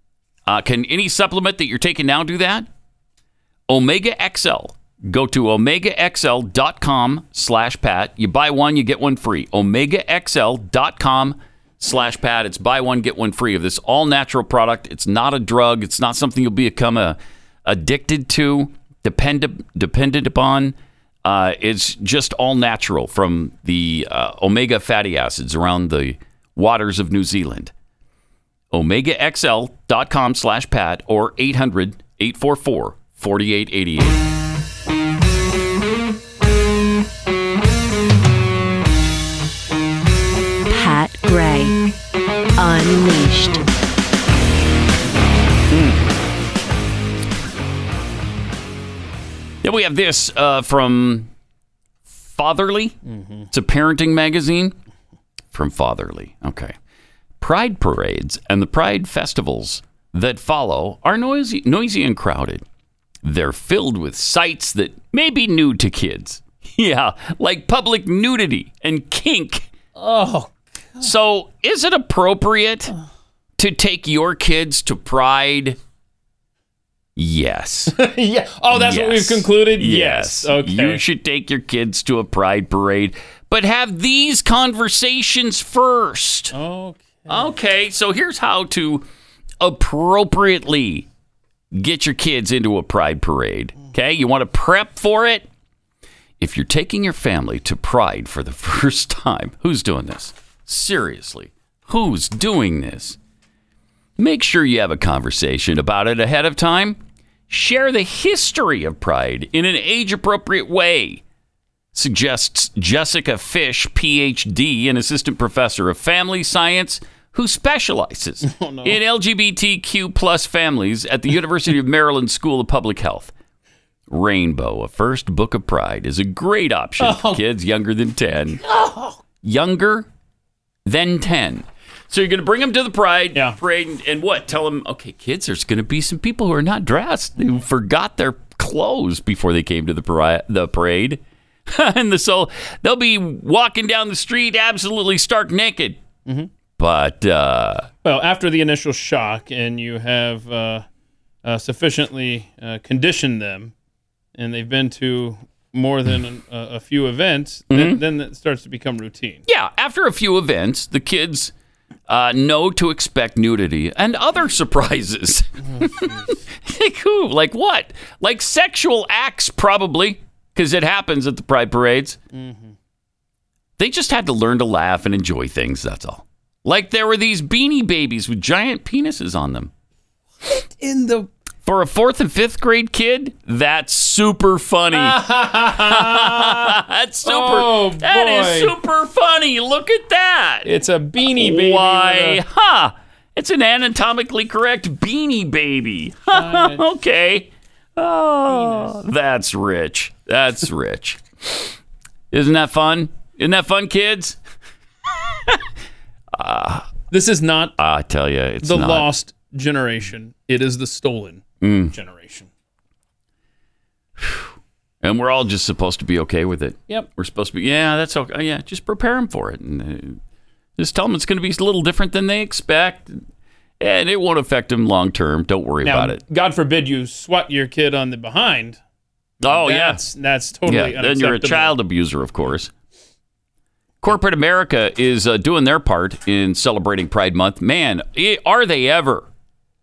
Uh, can any supplement that you're taking now do that? Omega XL. Go to omegaxl.com slash pat. You buy one, you get one free. omegaxl.com slash pat. It's buy one, get one free of this all natural product. It's not a drug. It's not something you'll become a, addicted to, dependent, dependent upon. Uh, it's just all natural from the uh, omega fatty acids around the waters of New Zealand omegaxl.com slash pat or 800 844 4888 Pat Gray Unleashed. Then we have this uh, from Fatherly. It's a parenting magazine from Fatherly. Okay. Pride parades and the pride festivals that follow are noisy, noisy and crowded. They're filled with sights that may be new to kids. Yeah, like public nudity and kink. Oh. So, is it appropriate to take your kids to Pride? Yes. yeah. Oh, that's what we've Yes. concluded. Yes. Okay. You should take your kids to a pride parade, but have these conversations first. Okay. Okay, so here's how to appropriately get your kids into a pride parade. Okay, you want to prep for it? If you're taking your family to pride for the first time, who's doing this? Seriously, who's doing this? Make sure you have a conversation about it ahead of time. Share the history of pride in an age appropriate way, suggests Jessica Fish, PhD, an assistant professor of family science who specializes oh, in LGBTQ plus families at the University of Maryland School of Public Health. Rainbow, a first book of pride, is a great option for oh. kids younger than 10. Younger than 10. So you're going to bring them to the pride parade and, and what? Tell them, okay, kids, there's going to be some people who are not dressed who forgot their clothes before they came to the parade. The parade. and the, so they'll be walking down the street absolutely stark naked. But uh, Well, after the initial shock, and you have uh, uh, sufficiently uh, conditioned them, and they've been to more than a, a few events, then, then it starts to become routine. yeah, after a few events, the kids uh, know to expect nudity and other surprises. like who? Like what? Like sexual acts, probably, because it happens at the pride parades. They just had to learn to laugh and enjoy things. That's all. Like there were these beanie babies with giant penises on them. In the For a fourth and fifth grade kid, that's super funny. that's super. Oh, That is super funny. Look at that. It's a beanie baby. Why? a- Huh. It's an anatomically correct beanie baby. okay. Oh, that's rich. That's rich. Isn't that fun? Isn't that fun, kids? This is not I tell you, it's the not. lost generation. It is the stolen Mm. generation. And we're all just supposed to be okay with it. Yep. We're supposed to be, yeah, that's okay. Yeah, just prepare them for it. And uh, just tell them it's going to be a little different than they expect. And it won't affect them long term. Don't worry Now, about it. God forbid you swat your kid on the behind. Oh, yeah. that's, That's totally yeah, then you're a child abuser, of course. Corporate America is uh, doing their part in celebrating Pride Month. Man, are they ever?